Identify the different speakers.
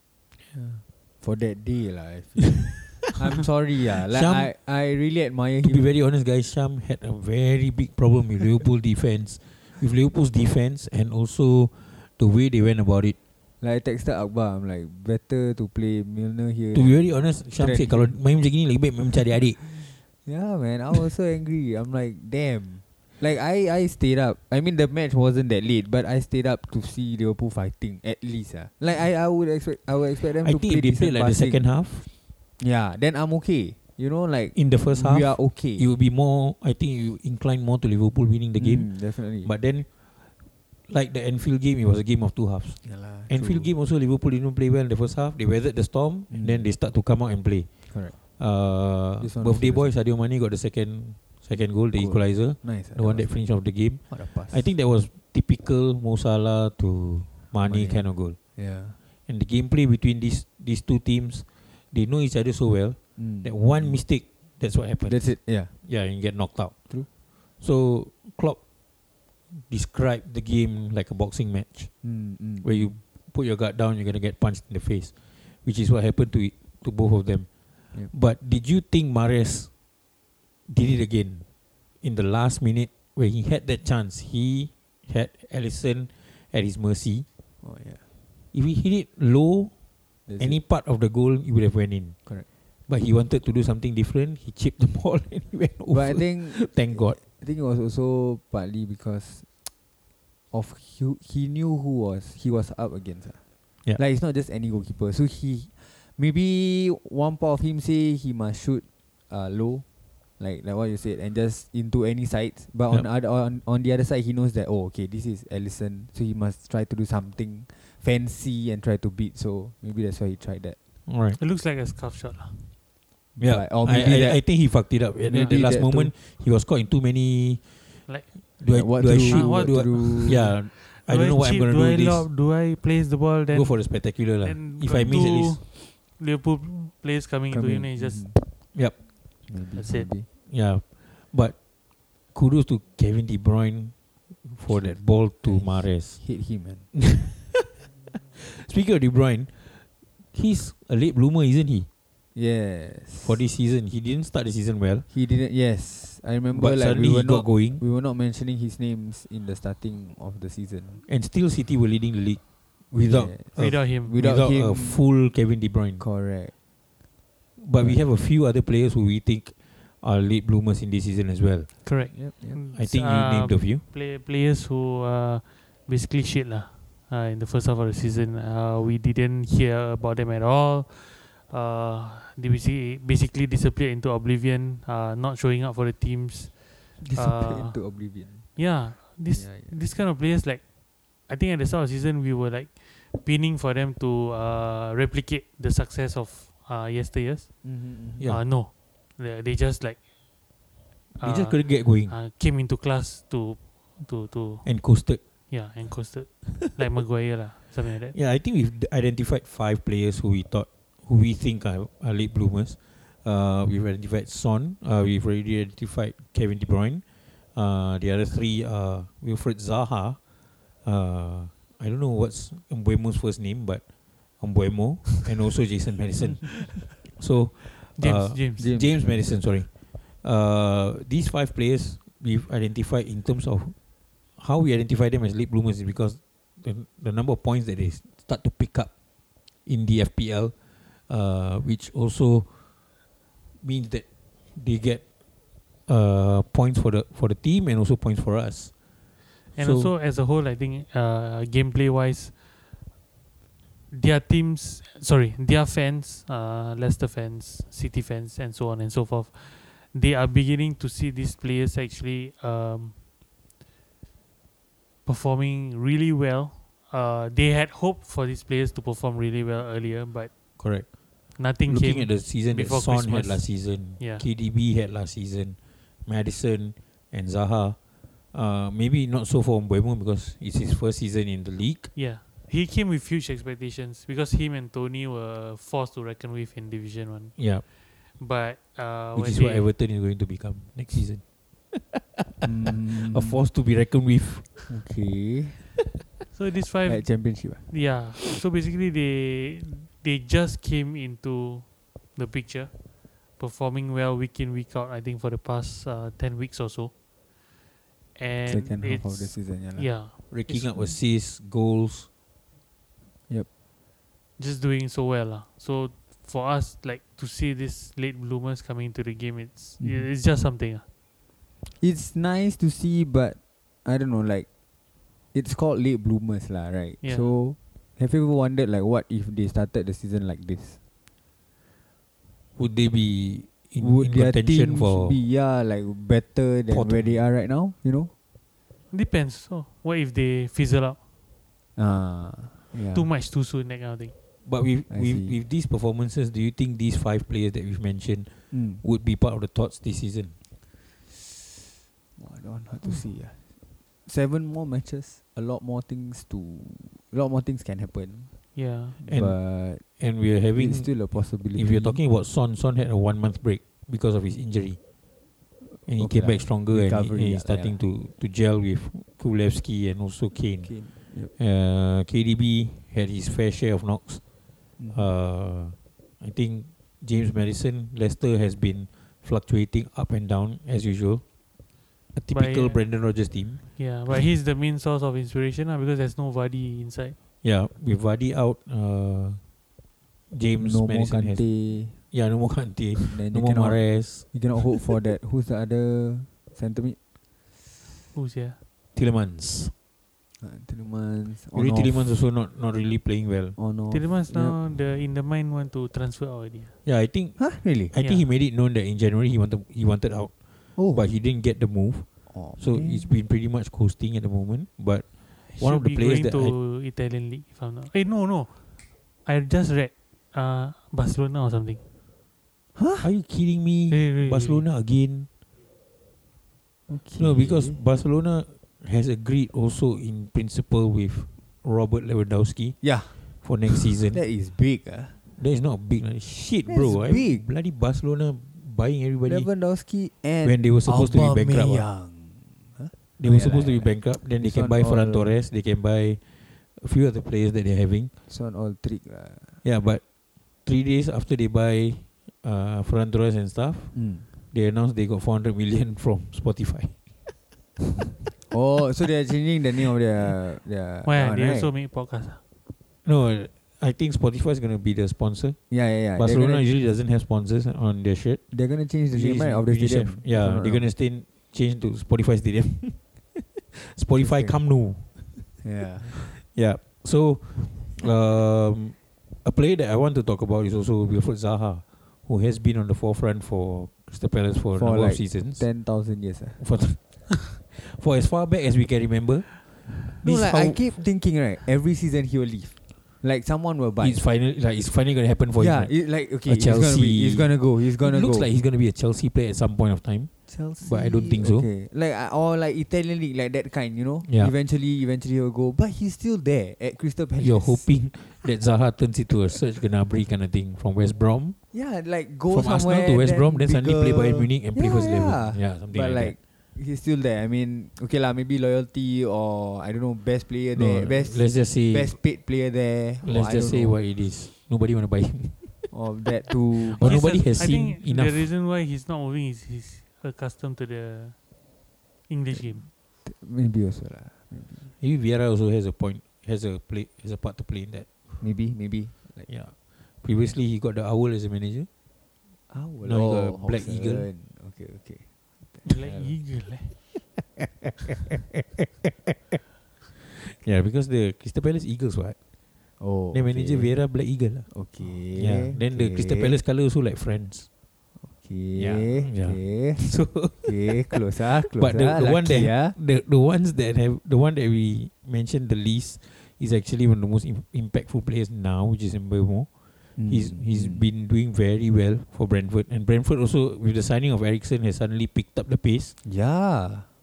Speaker 1: Yeah. For that day lah. I feel. I'm sorry ah. Like
Speaker 2: Syam-
Speaker 1: I, I really admire
Speaker 2: To be
Speaker 1: him.
Speaker 2: very honest, guys, Sham had a very big problem with Liverpool defense, with Liverpool's defense, and also the way they went about it.
Speaker 1: Like I texted Akbar, I'm like better to play Milner here.
Speaker 2: To be very honest, Sham
Speaker 1: Trent.
Speaker 2: said kalau main macam ni lebih baik main macam adik-adik.
Speaker 1: Yeah, man. I was so angry. I'm like, damn. Like I, I stayed up. I mean, the match wasn't that late, but I stayed up to see Liverpool fighting at least. Ah, like I, I would expect, I would expect them
Speaker 2: I
Speaker 1: to
Speaker 2: think
Speaker 1: play
Speaker 2: if they
Speaker 1: decent
Speaker 2: played like the
Speaker 1: passing.
Speaker 2: second half,
Speaker 1: Yeah, then I'm okay. You know, like
Speaker 2: in the first half,
Speaker 1: we are okay.
Speaker 2: it would be more, I think you incline more to Liverpool winning the game.
Speaker 1: Mm, definitely.
Speaker 2: But then, like the Enfield game, it was a game of two halves.
Speaker 1: yeah lah,
Speaker 2: Enfield
Speaker 1: true.
Speaker 2: game also Liverpool didn't play well in the first half. They weathered the storm
Speaker 1: Mm.
Speaker 2: and then they start to come out and play.
Speaker 1: Correct.
Speaker 2: Uh,
Speaker 1: This one
Speaker 2: birthday boy
Speaker 1: also
Speaker 2: Sadio Mane got the second second goal, the
Speaker 1: Goal.
Speaker 2: equalizer,
Speaker 1: Nice. ah,
Speaker 2: the one
Speaker 1: was
Speaker 2: that finished off the game.
Speaker 1: What a pass.
Speaker 2: I think that was typical Mo Salah to Mane,
Speaker 1: Mane.
Speaker 2: kind of goal.
Speaker 1: Yeah.
Speaker 2: And the gameplay between these these two teams, they know each other so well
Speaker 1: Mm.
Speaker 2: that one mistake, that's what happens.
Speaker 1: That's it. Yeah.
Speaker 2: Yeah, and you get knocked out.
Speaker 1: True.
Speaker 2: So Klopp described the game like a boxing match.
Speaker 1: Mm, mm.
Speaker 2: where you put your guard down, you're gonna get punched in the face, which is what happened to it, to both of them.
Speaker 1: Yep.
Speaker 2: But did you think Mares did it again in the last minute where he had that chance? He had Allison at his mercy.
Speaker 1: Oh yeah.
Speaker 2: If he hit it low,
Speaker 1: That's
Speaker 2: any
Speaker 1: it.
Speaker 2: part of the goal, it would have went in.
Speaker 1: Correct.
Speaker 2: But he wanted to do something different. He chipped the ball and he went over.
Speaker 1: But I think
Speaker 2: Thank God.
Speaker 1: I think it was also partly because of he, he knew who was he was up against. ah.
Speaker 2: Yeah.
Speaker 1: Like it's not just any goalkeeper. So he maybe one part of him say he must shoot uh, low, like like what you said, and just into any side. But on
Speaker 2: Yup.
Speaker 1: other on, on the other side he knows that oh okay this is Allison, so he must try to do something fancy and try to beat. So maybe that's why he tried that.
Speaker 2: All right.
Speaker 3: It looks like a scarf shot. lah.
Speaker 2: Yeah.
Speaker 1: But- or
Speaker 2: I,
Speaker 1: maybe
Speaker 2: I,
Speaker 1: that-
Speaker 2: I think he fucked it up. And at
Speaker 1: Maybe
Speaker 2: the last
Speaker 1: that
Speaker 2: moment, he was caught in too many.
Speaker 3: Like-
Speaker 2: do I,
Speaker 1: What
Speaker 2: do
Speaker 1: to
Speaker 2: I
Speaker 1: do,
Speaker 2: shoot?
Speaker 1: Ah, what
Speaker 2: do
Speaker 1: to
Speaker 2: I,
Speaker 1: do.
Speaker 2: Yeah. I
Speaker 3: Do
Speaker 2: don't know what I'm
Speaker 3: chip,
Speaker 2: going to
Speaker 3: do.
Speaker 2: do.
Speaker 3: I
Speaker 2: this.
Speaker 3: lob? Do I place the ball? Then
Speaker 2: Go for the spectacular lah.
Speaker 3: then
Speaker 2: If
Speaker 3: got
Speaker 2: I miss at
Speaker 3: two
Speaker 2: least.
Speaker 3: Liverpool players coming,
Speaker 1: Come
Speaker 3: into
Speaker 1: in.
Speaker 3: you know, just
Speaker 1: Mm.
Speaker 2: Yup.
Speaker 1: Maybe,
Speaker 3: That's it.
Speaker 1: maybe.
Speaker 2: Yeah. But kudos to Kevin De Bruyne for that ball to Mares.
Speaker 1: Hit him man.
Speaker 2: Speaking of De Bruyne, he's a late bloomer, isn't he?
Speaker 1: Yes.
Speaker 2: For this season, he didn't start the season well,
Speaker 1: He didn't. Yes, I remember.
Speaker 2: but
Speaker 1: like
Speaker 2: suddenly
Speaker 1: we were
Speaker 2: he got
Speaker 1: not
Speaker 2: going,
Speaker 1: we were not mentioning his names in the starting of the season.
Speaker 2: and still City were leading the league without
Speaker 1: Yeah.
Speaker 2: a-
Speaker 3: without him.
Speaker 1: Without
Speaker 2: without, a
Speaker 1: him.
Speaker 2: full Kevin De Bruyne.
Speaker 1: Correct.
Speaker 2: But we
Speaker 1: Right.
Speaker 2: have a few other players who we think are late bloomers in this season as well.
Speaker 3: Correct.
Speaker 1: Yep. Yep.
Speaker 2: I think
Speaker 3: uh,
Speaker 2: you named a few.
Speaker 3: play, players who uh, basically shit lah. Uh, in the first half of the season, uh, we didn't hear about them at all. Uh, they basically, basically disappeared into oblivion, uh, not showing up for the teams.
Speaker 1: Disappeared
Speaker 3: Uh,
Speaker 1: into oblivion.
Speaker 3: Yeah, this
Speaker 1: Yeah, yeah.
Speaker 3: this kind of players like, I think at the start of the season we were like pinning for them to uh, replicate the success of uh, yesteryears.
Speaker 2: Yeah.
Speaker 3: Uh, no, they, they just like
Speaker 2: He just couldn't get going
Speaker 3: uh, came into class to to to
Speaker 2: and coasted.
Speaker 3: Yeah, and coasted. like Maguire lah, something like that.
Speaker 2: Yeah, I think we've d- identified five players who we thought, who we think are, are late bloomers. Uh, we've identified Son. Uh, we've already identified Kevin De Bruyne. Uh, the other three are Wilfred Zaha. Uh, I don't know what's Mbuemo's first name, but Mbuemo and also Jason Madison. So
Speaker 3: James,
Speaker 2: uh,
Speaker 3: James.
Speaker 1: James.
Speaker 2: James Madison, sorry. Uh, these five players we've identified in terms of how we identify them as late bloomers is because the, the number of points that they s- start to pick up in the FPL, uh, which also means that they get uh, points for the for the team and also points for us.
Speaker 3: And
Speaker 2: so-
Speaker 3: also as a whole, I think uh, gameplay wise, their teams, sorry, their fans, uh, Leicester fans, City fans, and so on and so forth, they are beginning to see these players actually um, performing really well. Uh, they had hoped for these players to perform really well earlier, but
Speaker 2: Correct.
Speaker 3: nothing
Speaker 2: Looking
Speaker 3: came.
Speaker 2: at the season that
Speaker 3: before
Speaker 2: Son had
Speaker 3: Christmas.
Speaker 2: last season,
Speaker 3: Yeah.
Speaker 2: KDB had last season, Madison and Zaha. Uh, maybe not so for Mbuemo because it's his first season in the league.
Speaker 3: Yeah. He came with huge expectations because him and Tony were forced to reckon with in Division One.
Speaker 2: Yeah,
Speaker 3: But uh,
Speaker 2: which
Speaker 3: when
Speaker 2: is
Speaker 3: they-
Speaker 2: what Everton is going to become next season.
Speaker 1: Mm,
Speaker 2: A force to be reckoned with.
Speaker 1: Okay.
Speaker 3: so these five,
Speaker 1: Like championship. ah.
Speaker 3: yeah. So basically, they they just came into the picture, performing well week in week out. I think for the past uh, ten weeks or so. And
Speaker 1: Second half of
Speaker 3: it's-
Speaker 1: the season. Yeah. lah.
Speaker 3: yeah,
Speaker 2: Raking
Speaker 3: It's-
Speaker 2: up assists, goals.
Speaker 3: just doing so well lah. So for us, like to see this late bloomers coming into the game, it's
Speaker 2: Mm-hmm.
Speaker 1: Mhm.
Speaker 3: it's just something. ah.
Speaker 1: It's nice to see, but I don't know. Like, it's called late bloomers, lah. Right.
Speaker 3: Yeah.
Speaker 1: So, have you ever wondered like what if they started the season like this?
Speaker 2: Would they be in,
Speaker 1: Would
Speaker 2: in
Speaker 1: their
Speaker 2: contention
Speaker 1: teams
Speaker 2: for?
Speaker 1: be yeah like better than
Speaker 2: Bottom.
Speaker 1: where they are right now? You know.
Speaker 3: Depends. So what if they fizzle out?
Speaker 1: Ah. Yeah.
Speaker 3: too much too soon that kind of thing.
Speaker 2: But with
Speaker 1: I
Speaker 2: with,
Speaker 1: see.
Speaker 2: with these performances, do you think these five players that we've mentioned
Speaker 1: Mm.
Speaker 2: would be part of the thoughts this season?
Speaker 1: Wah, that one hard to see. Yeah. Seven more matches, a lot more things to, a lot more things can happen.
Speaker 3: Yeah.
Speaker 2: And
Speaker 1: but
Speaker 2: And we're having
Speaker 1: it's still a possibility.
Speaker 2: If you're talking about Son, Son had a one month break because of his injury. And he
Speaker 1: Okay
Speaker 2: came
Speaker 1: lah.
Speaker 2: back stronger and, he,
Speaker 1: Recovery,
Speaker 2: and
Speaker 1: yeah,
Speaker 2: he's starting
Speaker 1: yeah.
Speaker 2: to, to gel with Kulevski and also Kane.
Speaker 1: okay, yep.
Speaker 2: Uh, KDB had his fair share of knocks.
Speaker 1: Mm.
Speaker 2: Uh, I think James Madison, Leicester has been fluctuating up and down as usual. A typical
Speaker 3: uh,
Speaker 2: Brendan Rodgers team. Mm.
Speaker 3: Yeah, but he's the main source of inspiration lah because there's no Vardy inside.
Speaker 2: Yeah, with Vardy out, uh, James
Speaker 1: no more
Speaker 2: Madison has
Speaker 1: Kante.
Speaker 2: yeah no more Kante,
Speaker 1: Then you
Speaker 2: no more
Speaker 1: cannot
Speaker 2: Mares,
Speaker 1: you cannot hope for that. Who's the other centre mid?
Speaker 3: Who's here?
Speaker 2: Tillemans.
Speaker 1: Uh, Tillemans.
Speaker 2: Yuri
Speaker 1: on-off,
Speaker 2: Tillemans also not not really playing well.
Speaker 1: on-off.
Speaker 3: Tillemans
Speaker 1: Yep.
Speaker 3: now the in the mind want to transfer out already.
Speaker 2: Yeah, I think
Speaker 1: Huh? Really?
Speaker 2: I think
Speaker 3: Yeah.
Speaker 2: he made it known that in January he wanted he wanted out,
Speaker 1: Oh,
Speaker 2: but he didn't get the move.
Speaker 1: oh
Speaker 2: So he's been pretty much coasting at the moment. But One
Speaker 3: Should
Speaker 2: of the
Speaker 3: be
Speaker 2: players that
Speaker 3: going to Italian league if I'm not. Hey, no, no. I just read uh, Barcelona or something.
Speaker 2: are you kidding me?
Speaker 3: Really, really, really.
Speaker 2: Barcelona again? No, because Barcelona has agreed also in principle with Robert Lewandowski
Speaker 1: yeah,
Speaker 2: for next season.
Speaker 1: that is big. Ah,
Speaker 2: that is not big like, shit,
Speaker 1: That
Speaker 2: bro.
Speaker 1: is
Speaker 2: I-
Speaker 1: big.
Speaker 2: bloody Barcelona buying everybody
Speaker 1: Lewandowski and
Speaker 2: when they were supposed to be bankrupt. ah.
Speaker 1: Aubameyang. Huh?
Speaker 2: They were
Speaker 1: Yeah,
Speaker 2: supposed
Speaker 1: yeah,
Speaker 2: to be bankrupt. Then they
Speaker 1: This
Speaker 2: can
Speaker 1: one
Speaker 2: buy Ferran
Speaker 1: all-
Speaker 2: Torres. They can buy a few other players that they're having.
Speaker 1: This one all trick uh. lah.
Speaker 2: Yeah, but three days after they buy uh, Ferran Torres and stuff,
Speaker 1: Mm.
Speaker 2: they announced they got 400 million from Spotify.
Speaker 1: oh, so they are changing the name of their their.
Speaker 3: Why?
Speaker 1: one,
Speaker 3: they
Speaker 1: right?
Speaker 3: also make podcast. ah?
Speaker 2: No, I think Spotify is going to be the sponsor.
Speaker 1: yeah, yeah, yeah. They're
Speaker 2: Barcelona
Speaker 1: gonna,
Speaker 2: usually doesn't have sponsors on their shit.
Speaker 1: they're gonna change the
Speaker 2: Usually
Speaker 1: name
Speaker 2: it's
Speaker 1: right, of the
Speaker 2: UNICEF.
Speaker 1: stadium.
Speaker 2: Yeah, they're going to stay change to Spotify Stadium. Spotify
Speaker 1: Interesting.
Speaker 2: Camp Nou.
Speaker 1: Yeah.
Speaker 2: Yeah. So, um, a player that I want to talk about is also Wilfred Zaha, who has been on the forefront for Crystal Palace for,
Speaker 1: For
Speaker 2: a number
Speaker 1: like
Speaker 2: of seasons.
Speaker 1: Ten thousand years. Ah.
Speaker 2: For, for as far back as we can remember,
Speaker 1: No,
Speaker 2: this
Speaker 1: like
Speaker 2: how
Speaker 1: I keep thinking right. Every season he will leave. Like someone will buy.
Speaker 2: it's finally like it's finally going to happen for
Speaker 1: yeah,
Speaker 2: him. right?
Speaker 1: it, like okay,
Speaker 2: A
Speaker 1: he's gonna, be,
Speaker 2: Chelsea.
Speaker 1: he's gonna go. He's gonna
Speaker 2: It looks
Speaker 1: go.
Speaker 2: like he's going to be a Chelsea player at some point of time.
Speaker 1: Chelsea.
Speaker 2: But I don't think so.
Speaker 1: Okay. Like uh, or like Italian league, like that kind, you know.
Speaker 2: Yeah.
Speaker 1: Eventually, eventually he'll go, but he's still there at Crystal Palace.
Speaker 2: You're hoping that Zaha turns into a Serge Gnabry kind of thing from West Brom,
Speaker 1: Yeah, like go
Speaker 2: from
Speaker 1: somewhere.
Speaker 2: Arsenal to West
Speaker 1: then
Speaker 2: Brom, then suddenly play
Speaker 1: bigger.
Speaker 2: Bayern Munich and play
Speaker 1: Yeah,
Speaker 2: first
Speaker 1: yeah.
Speaker 2: level. Yeah, something
Speaker 1: But
Speaker 2: like,
Speaker 1: like, he's still there. I mean, okay lah, maybe loyalty or I don't know, best player
Speaker 2: that.
Speaker 1: there,
Speaker 2: No,
Speaker 1: best
Speaker 2: let's just say
Speaker 1: best paid player there. or
Speaker 2: Let's
Speaker 1: I
Speaker 2: just
Speaker 1: don't
Speaker 2: say
Speaker 1: know,
Speaker 2: what it is. Nobody want to buy him.
Speaker 1: of that too.
Speaker 2: Or
Speaker 3: He's
Speaker 2: nobody
Speaker 3: a-
Speaker 2: has
Speaker 3: I
Speaker 2: seen
Speaker 3: think
Speaker 2: enough.
Speaker 3: The reason why he's not moving is he's accustomed to the English game.
Speaker 1: maybe also lah.
Speaker 2: Maybe Vieira also has a point, has a play, has a part to play in that.
Speaker 1: Maybe, maybe. Like,
Speaker 2: Yeah. Previously, he got the owl as a manager.
Speaker 1: oh,
Speaker 2: Now you got Black Eagle.
Speaker 1: Okay, okay.
Speaker 3: Like
Speaker 2: Yeah.
Speaker 3: eagle. Eh?
Speaker 2: Yeah, because the Crystal Palace Eagles what?
Speaker 1: Oh,
Speaker 2: The manager
Speaker 1: okay.
Speaker 2: Vieira Black Eagle lah.
Speaker 1: Okay.
Speaker 2: Yeah. Then the
Speaker 1: okay.
Speaker 2: Crystal Palace Ya, colour also like friends.
Speaker 1: Okay.
Speaker 2: Yeah, yeah.
Speaker 1: Okay.
Speaker 2: So
Speaker 1: okay. Close ah. Close
Speaker 2: But the,
Speaker 1: ah.
Speaker 2: the one that
Speaker 1: Lucky ah.
Speaker 2: the the ones that have the one that we mentioned the least is actually one of the most Im- impactful players now, which is Mbeumo. He's he's
Speaker 1: Mm.
Speaker 2: been doing very well for Brentford, and Brentford also with the signing of Ericsson has suddenly picked up the pace.
Speaker 1: Ya. Yeah.